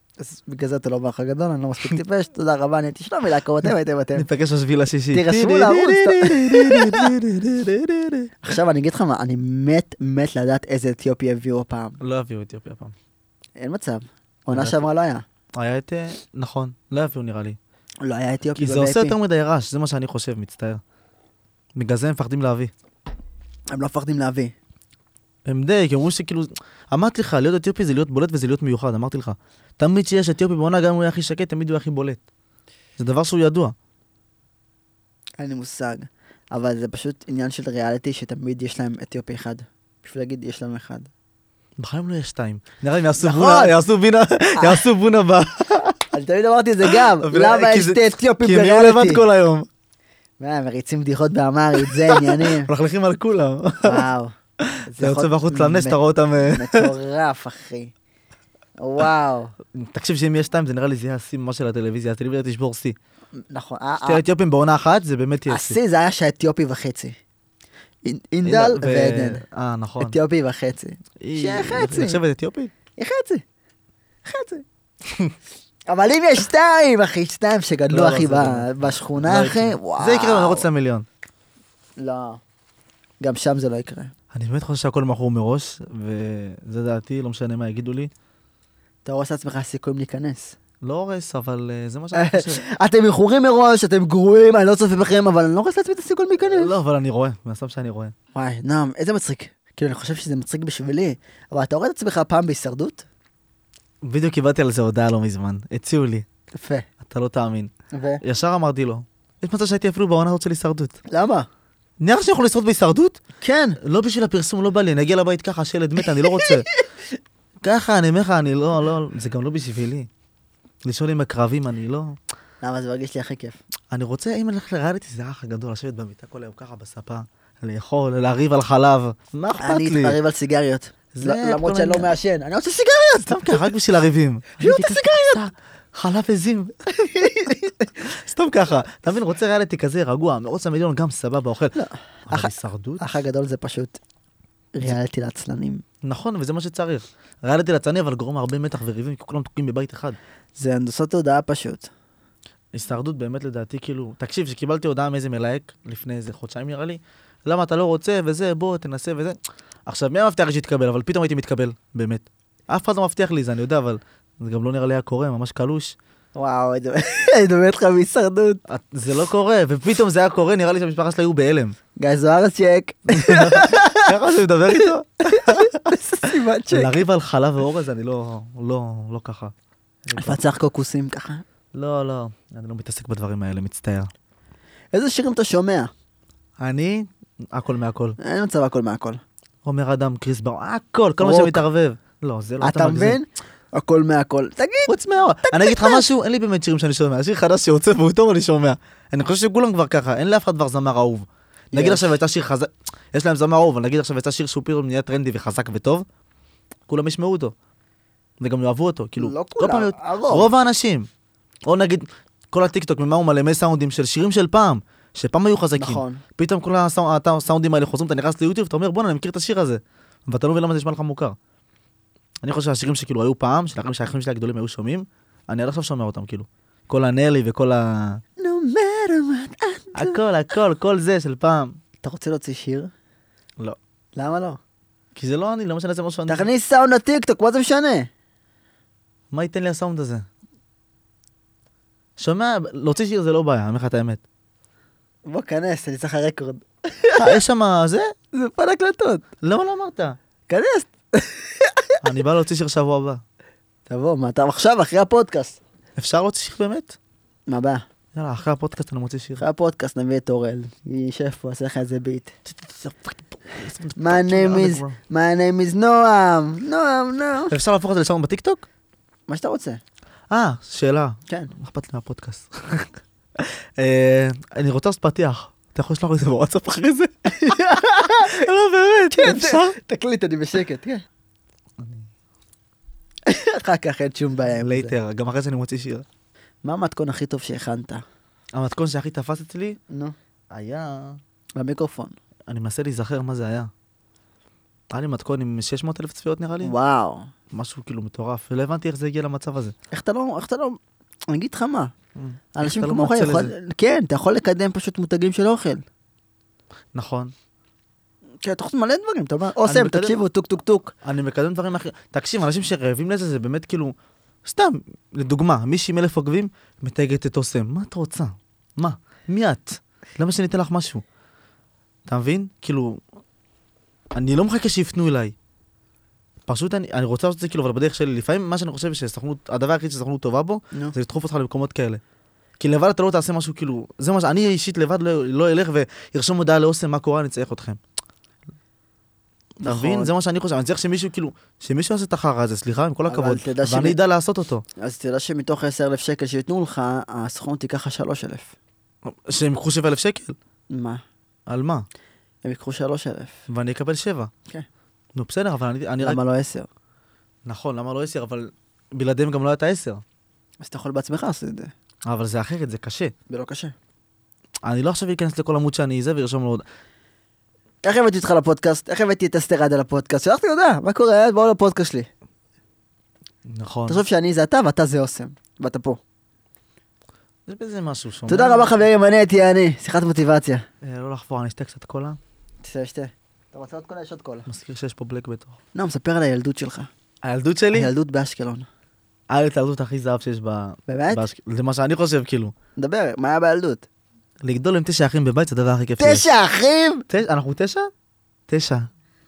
אז בגלל זה אתה לא באח הגדול, אני לא מספיק טיפש, תודה רבה, אני הייתי שלומי לעקוב, אתם הייתם אתם. ניפגש בשביל השישי. תירשמו לערוץ, עכשיו אני אגיד לך מה, אני מת מת לדעת איזה אתיופי הביאו הפעם. לא יביאו אתיופי הפעם. אין מצב. עונה לדעתי. שעברה לא היה. היה את... אה, נכון, לא יביאו נראה לי. לא היה אתיופי כי זה ב-VIP. עושה יותר מדי רעש, זה מה שאני חושב, מצטער. בגלל זה הם מפחדים להביא. הם לא מפחדים להביא. הם די, כי אמרו שכאילו... אמרתי לך, להיות אתיופי זה להיות בולט וזה להיות מיוחד, אמרתי לך. תמיד שיש אתיופי בעונה, גם אם הוא היה הכי שקט, תמיד הוא היה הכי בולט. זה דבר שהוא ידוע. אין לי מושג. אבל זה פשוט עניין של ריאליטי שתמיד יש להם אתיופי אחד. בשביל להגיד יש לנו אחד. בחיים לא יהיה שתיים. נראה לי הם יעשו נכון. בונה, יעשו בינה, יעשו בונה ב... אני תמיד אמרתי את זה גם, אבל- למה כי יש זה- שתי אתיופים כי הם יהיו לבד בריאליטי? כל היום. מה, הם מריצים בדיחות באמרית, זה עניינים. מלכלכים על כולם. וואו. זה יוצא יכול- בחוץ לנס, אתה רואה אותם... אה, מטורף, אחי. וואו. תקשיב, שאם יש שתיים, זה נראה לי זה יהיה השיא ממש של הטלוויזיה, הטלוויזיה תשבור שיא. נכון. ה- שתי אתיופים בעונה אחת, זה באמת יהיה שיא. השיא זה היה שהאתיופי וחצי. אינ- אינדל ו- ועדן. אה, נכון. אתיופי וחצי. היא- שיהיה חצי. היא נחשבת אתיופית? היא חצי. חצי. אבל אם יש שתיים, אחי, שתיים שגדלו, לא, אחי, זה ב- לא. בשכונה, לא אחי, יקרה. וואו. זה יקרה במרוץ למיליון. לא. גם שם זה לא יקרה. אני באמת חושב שהכל מכור מראש, וזה דעתי, לא משנה מה יגידו לי. אתה הורס לעצמך סיכויים להיכנס. לא הורס, אבל אה, זה מה שאני חושב. אתם איחורים מראש, אתם גרועים, אני לא צופה בכם, אבל אני לא הורס לעצמי את הסיכויים להיכנס. לא, אבל אני רואה, מהסתם שאני רואה. וואי, נועם, איזה מצחיק. כאילו, אני חושב שזה מצחיק בשבילי, אבל אתה הורס את עצמך פעם בהישרדות? בדיוק קיבלתי על זה הודעה לא מזמן, הציעו לי, יפה. אתה לא תאמין. ו? ישר אמרתי לו, יש מצב שהייתי אפילו בעונה הזאת של הישרדות. למה? נראה לך שאני יכול לשרוד בהישרדות? כן. לא בשביל הפרסום, לא בא לי, אני אגיע לבית ככה, השלד מת, אני לא רוצה. ככה, אני אומר לך, אני לא, לא, זה גם לא בשבילי. לשאול אם הקרבים, אני לא... למה זה מרגיש לי הכי כיף. אני רוצה, אם אני הולך לריאליטי, זה האח הגדול, לשבת במיטה כל היום ככה בספה, לאכול, לריב על חלב, מה אכפת אני לי? אתפרב על סיגריות. זה לא- למרות כל שאני לא העניין. מעשן, אני רוצה סיגריות! סתם ככה, רק בשביל הריבים. אני רוצה סיגריות! חלב עזים. סתם ככה, אתה מבין, רוצה ריאליטי כזה, רגוע, מרוץ למיליון, גם סבבה, אוכל. אבל אח- הישרדות? האח הגדול זה פשוט ריאליטי לעצלנים. נכון, וזה מה שצריך. ריאליטי לצעני, אבל גורם הרבה מתח וריבים, כי כולם תוקעים בבית אחד. זה הנדסות תודעה פשוט. הישרדות באמת לדעתי כאילו, תקשיב, שקיבלתי הודעה מאיזה מלהק לפני איזה חודשיים נראה לי, למה אתה לא רוצה וזה, בוא תנסה וזה. עכשיו, מי המבטיח לי שיתקבל? אבל פתאום הייתי מתקבל, באמת. אף אחד לא מבטיח לי זה, אני יודע, אבל זה גם לא נראה לי היה קורה, ממש קלוש. וואו, אני דומה- אני דומה לך מהישרדות. את- זה לא קורה, ופתאום זה היה קורה, נראה לי שהמשפחה שלה היו בהלם. גיא זוארץ צ'ק. ככה שאני מדבר איתו? איזה סימן צ'ק. לריב על חלב ואורז, אני לא, לא, לא ככה. לפצח קוקוסים ככה. לא, לא, אני לא מתעסק בדברים האלה, מצטער. איזה שירים אתה שומע? אני, הכל מהכל. אין מצב הכל מהכל. עומר אדם, קריס בר, הכל, כל מה רוק. שמתערבב. לא, זה לא, אתה מגזים. מבין? הכל מהכל. תגיד, חוץ מהאור. אני אגיד לך משהו, אין לי באמת שירים שאני שומע. שיר חדש שיוצא ואותו אני שומע. אני חושב שכולם כבר ככה, אין לאף אחד כבר זמר אהוב. נגיד יש. עכשיו יצא שיר חזק, יש להם זמר אהוב, אבל נגיד עכשיו יצא שיר שהוא פתאום נהיה טרנדי וחזק וטוב, כולם ישמעו אותו. וגם יאהבו אותו, כאילו, לא כל כולם, פעם להיות- הרוב. רוב האנשים. או נגיד, כל הטיקטוק, ממה הוא מלא מי סאונדים של שירים של פעם, שפעם היו חזקים. נכון. פתאום כל הסאונ- הטא- הסאונדים האלה חוזרים, אתה נכנס ליוטיוב, אתה אומר בואנה, אני מכיר את השיר הזה. ואתה לא מבין למה זה נשמע לך מוכר. אני חושב שהשירים שכאילו היו פעם, של האחים שהאחים שלי הגדולים היו שומעים, אני עד עכשיו שומע אותם כאילו. כל הנלי וכל ה... no matter what. I- הכל, הכל, כל זה של פעם. אתה רוצה להוציא שיר? לא. למה לא? כי זה לא אני, לא משנה זה משהו אני... תכניס סאונד לטיקטוק, מה זה משנה? מה ייתן לי הסאונד הזה? שומע, להוציא שיר זה לא בעיה, אני אומר לך את האמת. בוא, כנס, אני צריך הרקורד. אה, יש שם זה? זה פן הקלטות. למה לא אמרת? כנס. אני בא להוציא שיר שבוע הבא. תבוא, מה אתה עכשיו אחרי הפודקאסט? אפשר להוציא שיר באמת? מה הבעיה? יאללה, אחרי הפודקאסט אני מוציא שיר. אחרי הפודקאסט נביא את אורל. יישב פה, עושה לך איזה ביט. My name is, my name is נועם, נועם, נועם. אפשר להפוך את זה לשם בטיקטוק? מה שאתה רוצה. אה, שאלה. כן. מה אכפת לי מהפודקאסט? אה, אני רוצה לעשות פתיח. אתה יכול לשלוח לי את זה בוואטסאפ אחרי זה? לא, באמת, אפשר? כן, תקליט, אני בשקט, כן. אחר כך אין שום בעיה עם זה. לייטר, אה, גם אחרי זה אני מוציא שיר. מה המתכון הכי טוב שהכנת? המתכון שהכי תפס אצלי נו. היה... במיקרופון. אני מנסה להיזכר מה זה היה. היה לי מתכון עם 600 אלף צפיות נראה לי, וואו. משהו כאילו מטורף, ולא הבנתי איך זה הגיע למצב הזה. איך אתה לא, איך אתה לא, אני אגיד לך מה. איך אנשים אתה לא כמוך מנצל את יכול, זה? כן, אתה יכול לקדם פשוט מותגים של אוכל. נכון. כן, אתה יכול לעשות מלא דברים, אתה אומר, אוסם, מקדם- תקשיבו, טוק טוק טוק. אני מקדם דברים אחרים. תקשיב, אנשים שרעבים לזה זה באמת כאילו, סתם, לדוגמה, מישהי עם אלף עוקבים מתייגת את אוסם, מה את רוצה? מה? מי את? למה שאני אתן לך משהו? אתה מבין? כאילו, אני לא מחכה שיפנו אליי. פשוט אני, אני רוצה לעשות את זה כאילו, אבל בדרך שלי, לפעמים מה שאני חושב שסוכנות, הדבר היחיד שסוכנות טובה בו, נו. זה לדחוף אותך למקומות כאלה. כי לבד אתה לא תעשה משהו כאילו, זה מה ש... אני אישית לבד לא, לא אלך וארשום הודעה לאוסם מה קורה, אני אצליח אתכם. אתה נכון. מבין? זה מה שאני חושב, אני צריך שמישהו כאילו, שמישהו יעשה את החרא הזה, סליחה, עם כל אבל הכבוד, תדע ואני שאני- אדע לעשות אותו. אז תדע שמתוך 10,000 שקל שייתנו לך, הסכום תיקח לך 3,000. שהם ייקחו 7,000 שקל, מה? על מה? הם ייקחו 3,000. ואני אקבל 7. כן. נו בסדר, אבל אני, אני רק... למה לא 10? נכון, למה לא 10? אבל בלעדיהם גם לא הייתה 10. אז אתה יכול בעצמך לעשות את זה. אבל זה אחרת, זה קשה. זה לא קשה. אני לא עכשיו אכנס לכל עמוד שאני זה וארשום לו עוד... איך הבאתי אותך לפודקאסט? איך הבאתי את אסתר עד על הפודקאסט? שלחתי הודעה, מה קורה? יאללה, בואו לפודקאסט שלי. נכון. תחשוב שאני זה אתה ואתה זה אוסם. ואתה פה. זה בזה משהו שומע. תודה רבה חברים, אני הייתי אני. שיחת מוטיבציה. אה, לא לחפור, אני אשתה קצת קולה. תשתה, שתה. אתה רוצה עוד קולה? יש עוד קולה. מזכיר שיש פה בלק בתוך. נועם, ספר על הילדות שלך. הילדות שלי? הילדות באשקלון. היה לי את אה, הילדות הכי זהב שיש ב... באמת? באשק- זה מה שאני חושב, כאילו. דבר, מה היה בילדות? לגדול עם תשע אחים בבית זה הדבר הכי כיף. שיש. תשע אחים! תשע? אנחנו תשע? תשע. אה,